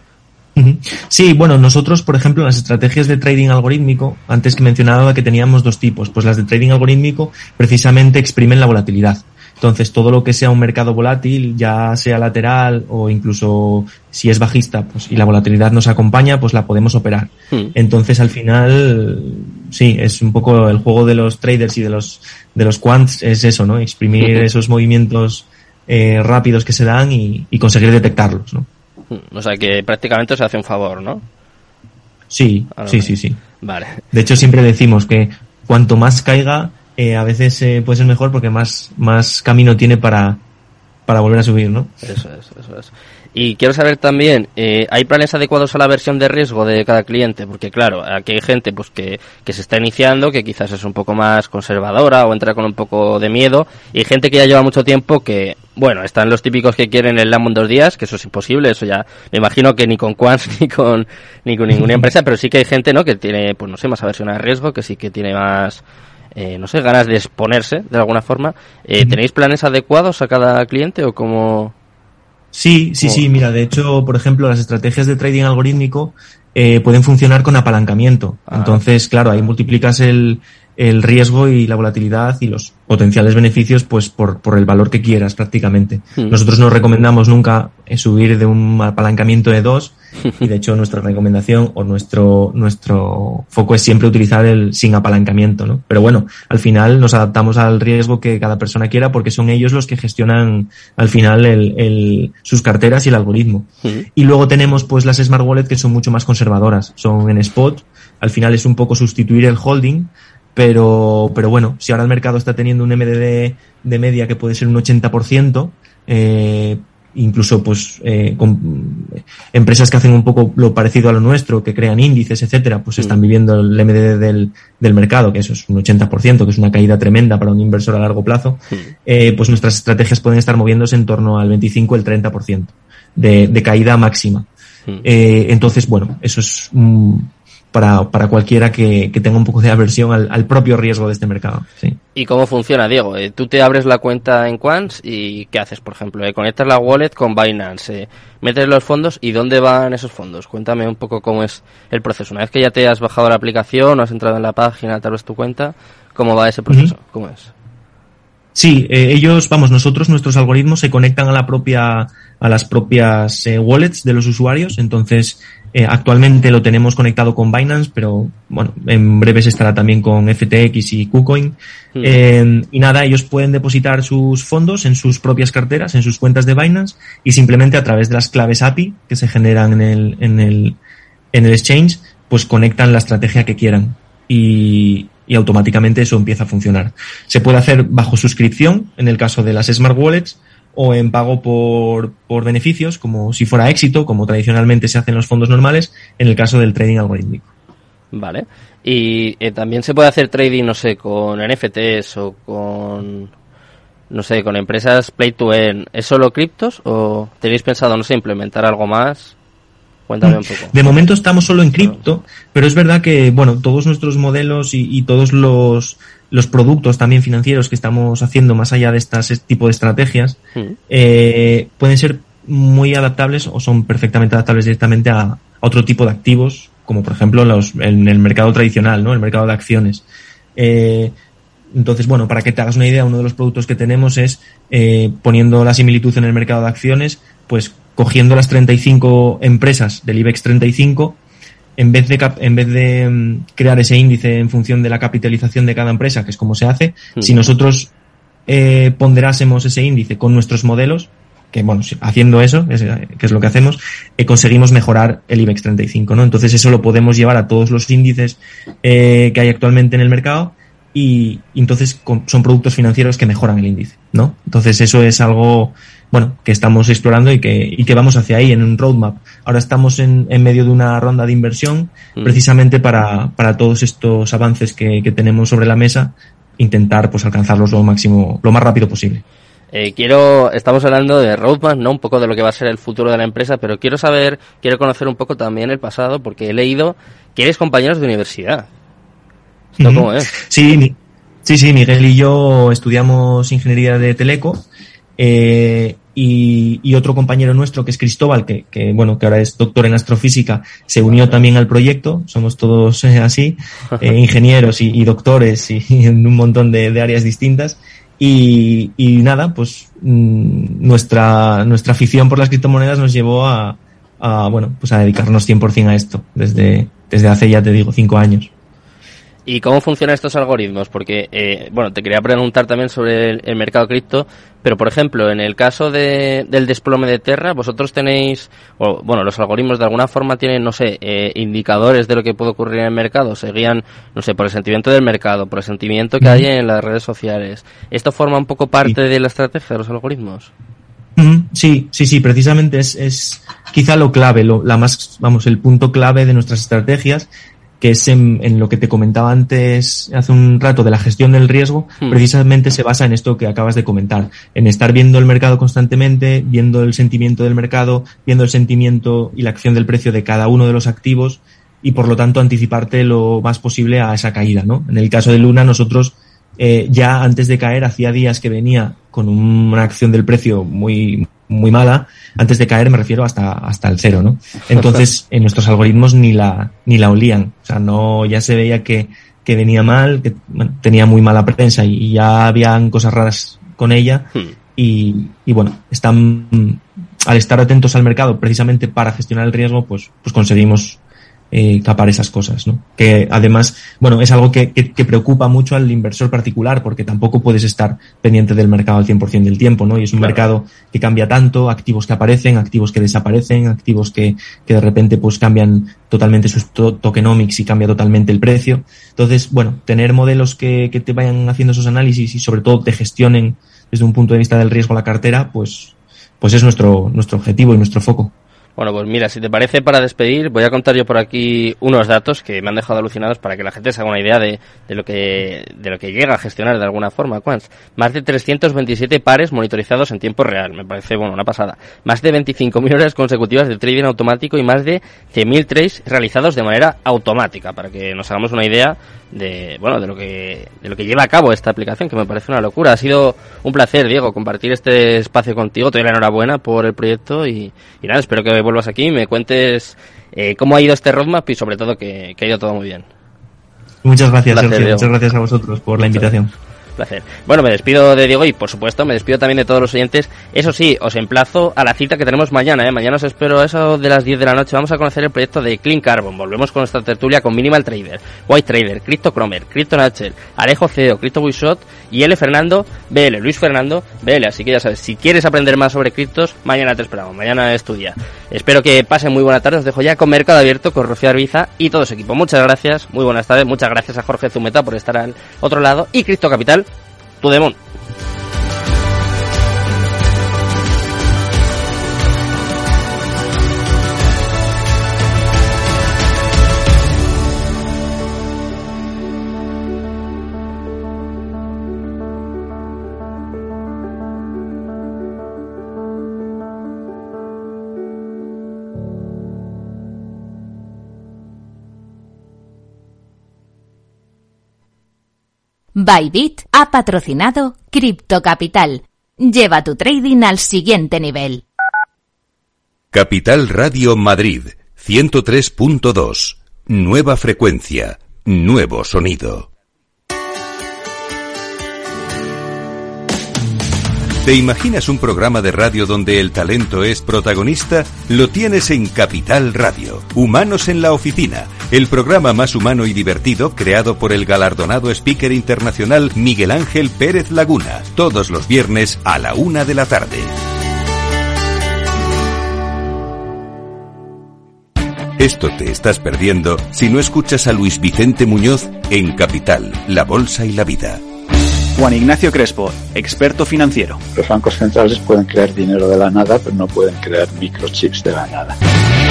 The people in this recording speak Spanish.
Sí, bueno, nosotros, por ejemplo, las estrategias de trading algorítmico, antes que mencionaba que teníamos dos tipos, pues las de trading algorítmico precisamente exprimen la volatilidad. Entonces, todo lo que sea un mercado volátil, ya sea lateral o incluso si es bajista, pues y la volatilidad nos acompaña, pues la podemos operar. Hmm. Entonces, al final, sí, es un poco el juego de los traders y de los de los quants es eso, ¿no? Exprimir esos movimientos eh, rápidos que se dan y, y conseguir detectarlos, ¿no? O sea que prácticamente se hace un favor, ¿no? Sí, sí, sí, sí. Vale. De hecho, siempre decimos que cuanto más caiga, eh, a veces eh, puede ser mejor porque más, más camino tiene para, para volver a subir, ¿no? Eso es, eso es. Y quiero saber también, eh, ¿hay planes adecuados a la versión de riesgo de cada cliente? Porque claro, aquí hay gente pues que, que se está iniciando, que quizás es un poco más conservadora o entra con un poco de miedo, y gente que ya lleva mucho tiempo que, bueno, están los típicos que quieren el LAM en dos días, que eso es imposible, eso ya me imagino que ni con Quants ni con, ni con ninguna empresa, pero sí que hay gente, ¿no? Que tiene, pues no sé, más aversión a riesgo, que sí que tiene más, eh, no sé, ganas de exponerse de alguna forma. Eh, ¿Tenéis planes adecuados a cada cliente o cómo? Sí, sí, sí. Mira, de hecho, por ejemplo, las estrategias de trading algorítmico eh, pueden funcionar con apalancamiento. Ah. Entonces, claro, ahí multiplicas el, el riesgo y la volatilidad y los potenciales beneficios pues por, por el valor que quieras prácticamente. Hmm. Nosotros no recomendamos nunca eh, subir de un apalancamiento de dos y de hecho nuestra recomendación o nuestro, nuestro foco es siempre utilizar el sin apalancamiento, ¿no? Pero bueno, al final nos adaptamos al riesgo que cada persona quiera porque son ellos los que gestionan al final el, el, sus carteras y el algoritmo. Hmm. Y luego tenemos pues las Smart Wallet que son mucho más conservadoras, son en spot, al final es un poco sustituir el holding, pero, pero bueno, si ahora el mercado está teniendo un MDD de media que puede ser un 80%, eh, incluso pues eh, con empresas que hacen un poco lo parecido a lo nuestro, que crean índices, etcétera, pues están mm. viviendo el MDD del, del mercado, que eso es un 80%, que es una caída tremenda para un inversor a largo plazo, mm. eh, pues nuestras estrategias pueden estar moviéndose en torno al 25, el 30% de, de caída máxima. Mm. Eh, entonces, bueno, eso es un, para, para cualquiera que, que, tenga un poco de aversión al, al propio riesgo de este mercado. Sí. ¿Y cómo funciona, Diego? Eh, tú te abres la cuenta en Quants y ¿qué haces, por ejemplo? Eh, conectas la wallet con Binance, eh, metes los fondos y ¿dónde van esos fondos? Cuéntame un poco cómo es el proceso. Una vez que ya te has bajado la aplicación o has entrado en la página, te abres tu cuenta, ¿cómo va ese proceso? Uh -huh. ¿Cómo es? Sí, eh, ellos, vamos, nosotros, nuestros algoritmos se conectan a la propia, a las propias eh, wallets de los usuarios. Entonces, eh, actualmente lo tenemos conectado con Binance, pero bueno, en breve se estará también con FTX y KuCoin. Mm. Eh, y nada, ellos pueden depositar sus fondos en sus propias carteras, en sus cuentas de Binance, y simplemente a través de las claves API que se generan en el, en el, en el exchange, pues conectan la estrategia que quieran. Y, y automáticamente eso empieza a funcionar. Se puede hacer bajo suscripción, en el caso de las Smart Wallets, o en pago por, por beneficios, como si fuera éxito, como tradicionalmente se hace en los fondos normales, en el caso del trading algorítmico. Vale. Y eh, también se puede hacer trading, no sé, con NFTs o con, no sé, con empresas play to earn. ¿Es solo criptos o tenéis pensado, no sé, implementar algo más? Cuéntame un poco. De momento estamos solo en cripto, pero es verdad que, bueno, todos nuestros modelos y, y todos los, los productos también financieros que estamos haciendo más allá de este tipo de estrategias mm. eh, pueden ser muy adaptables o son perfectamente adaptables directamente a, a otro tipo de activos, como por ejemplo los, en el mercado tradicional, ¿no? El mercado de acciones. Eh, entonces, bueno, para que te hagas una idea, uno de los productos que tenemos es eh, poniendo la similitud en el mercado de acciones, pues cogiendo las 35 empresas del IBEX 35, en vez de, en vez de um, crear ese índice en función de la capitalización de cada empresa, que es como se hace, mm. si nosotros eh, ponderásemos ese índice con nuestros modelos, que bueno, haciendo eso, es, que es lo que hacemos, eh, conseguimos mejorar el IBEX 35, ¿no? Entonces eso lo podemos llevar a todos los índices eh, que hay actualmente en el mercado y, entonces son productos financieros que mejoran el índice, ¿no? Entonces eso es algo bueno, que estamos explorando y que, y que vamos hacia ahí en un roadmap. Ahora estamos en, en medio de una ronda de inversión mm. precisamente para, para todos estos avances que, que tenemos sobre la mesa intentar pues alcanzarlos lo máximo, lo más rápido posible. Eh, quiero, estamos hablando de roadmap, ¿no? Un poco de lo que va a ser el futuro de la empresa, pero quiero saber, quiero conocer un poco también el pasado, porque he leído que eres compañeros de universidad. ¿Esto cómo es? Sí, sí, sí, Miguel y yo estudiamos ingeniería de teleco, eh, y, otro compañero nuestro que es Cristóbal, que, bueno, que ahora es doctor en astrofísica, se unió también al proyecto. Somos todos eh, así, eh, ingenieros y, doctores y, en un montón de, áreas distintas. Y, nada, pues mm, nuestra, nuestra afición por las criptomonedas nos llevó a, a bueno, pues a dedicarnos 100% a esto desde, desde hace ya te digo cinco años. ¿Y cómo funcionan estos algoritmos? Porque, eh, bueno, te quería preguntar también sobre el, mercado cripto, pero por ejemplo, en el caso de, del desplome de Terra, vosotros tenéis, o, bueno, los algoritmos de alguna forma tienen, no sé, eh, indicadores de lo que puede ocurrir en el mercado, se guían, no sé, por el sentimiento del mercado, por el sentimiento que hay en las redes sociales. ¿Esto forma un poco parte de la estrategia de los algoritmos? Sí, sí, sí, precisamente es, es quizá lo clave, lo, la más, vamos, el punto clave de nuestras estrategias que es en, lo que te comentaba antes hace un rato de la gestión del riesgo, hmm. precisamente se basa en esto que acabas de comentar, en estar viendo el mercado constantemente, viendo el sentimiento del mercado, viendo el sentimiento y la acción del precio de cada uno de los activos y por lo tanto anticiparte lo más posible a esa caída, ¿no? En el caso de Luna, nosotros eh, ya antes de caer, hacía días que venía con una acción del precio muy, muy mala, antes de caer me refiero hasta, hasta el cero, ¿no? Entonces, en nuestros algoritmos ni la, ni la olían. O sea, no, ya se veía que, que venía mal, que tenía muy mala prensa y, ya habían cosas raras con ella. Hmm. Y, y bueno, están, al estar atentos al mercado precisamente para gestionar el riesgo, pues, pues conseguimos eh, capar esas cosas, ¿no? Que además, bueno, es algo que, que, preocupa mucho al inversor particular porque tampoco puedes estar pendiente del mercado al 100% del tiempo, ¿no? Y es un mercado que cambia tanto, activos que aparecen, activos que desaparecen, activos que, que de repente pues cambian totalmente sus tokenomics y cambia totalmente el precio. Entonces, bueno, tener modelos que, que te vayan haciendo esos análisis y sobre todo te gestionen desde un punto de vista del riesgo la cartera, pues, pues es nuestro, nuestro objetivo y nuestro foco. Bueno, pues mira, si te parece, para despedir, voy a contar yo por aquí unos datos que me han dejado alucinados para que la gente se haga una idea de, de lo que de lo que llega a gestionar de alguna forma. ¿Cuántos? Más de 327 pares monitorizados en tiempo real. Me parece, bueno, una pasada. Más de 25.000 horas consecutivas de trading automático y más de 100.000 trades realizados de manera automática, para que nos hagamos una idea de, bueno, de lo que, de lo que lleva a cabo esta aplicación, que me parece una locura. Ha sido un placer, Diego, compartir este espacio contigo. Te doy la enhorabuena por el proyecto y, y nada, espero que vuelvas aquí y me cuentes eh, cómo ha ido este roadmap y sobre todo que, ha ido todo muy bien. Muchas gracias, Sergio. Muchas gracias a vosotros por la invitación placer. Bueno, me despido de Diego y, por supuesto, me despido también de todos los oyentes. Eso sí, os emplazo a la cita que tenemos mañana. ¿eh? Mañana os espero a eso de las 10 de la noche. Vamos a conocer el proyecto de Clean Carbon. Volvemos con nuestra tertulia con Minimal Trader, White Trader, Crypto Cromer, Crypto Natcher, Alejo CEO, Crypto Bushot y L. Fernando BL, Luis Fernando BL. Así que ya sabes, si quieres aprender más sobre criptos, mañana te esperamos. Mañana estudia. Espero que pasen muy buena tarde. Os dejo ya con Mercado Abierto, con Rocío Arbiza y todo su equipo. Muchas gracias, muy buenas tardes. Muchas gracias a Jorge Zumeta por estar al otro lado y Cripto Capital tu demon. Bybit ha patrocinado Crypto Capital. Lleva tu trading al siguiente nivel. Capital Radio Madrid 103.2. Nueva frecuencia, nuevo sonido. ¿Te imaginas un programa de radio donde el talento es protagonista? Lo tienes en Capital Radio. Humanos en la oficina. El programa más humano y divertido creado por el galardonado speaker internacional Miguel Ángel Pérez Laguna. Todos los viernes a la una de la tarde. Esto te estás perdiendo si no escuchas a Luis Vicente Muñoz en Capital, La Bolsa y la Vida. Juan Ignacio Crespo, experto financiero. Los bancos centrales pueden crear dinero de la nada, pero no pueden crear microchips de la nada.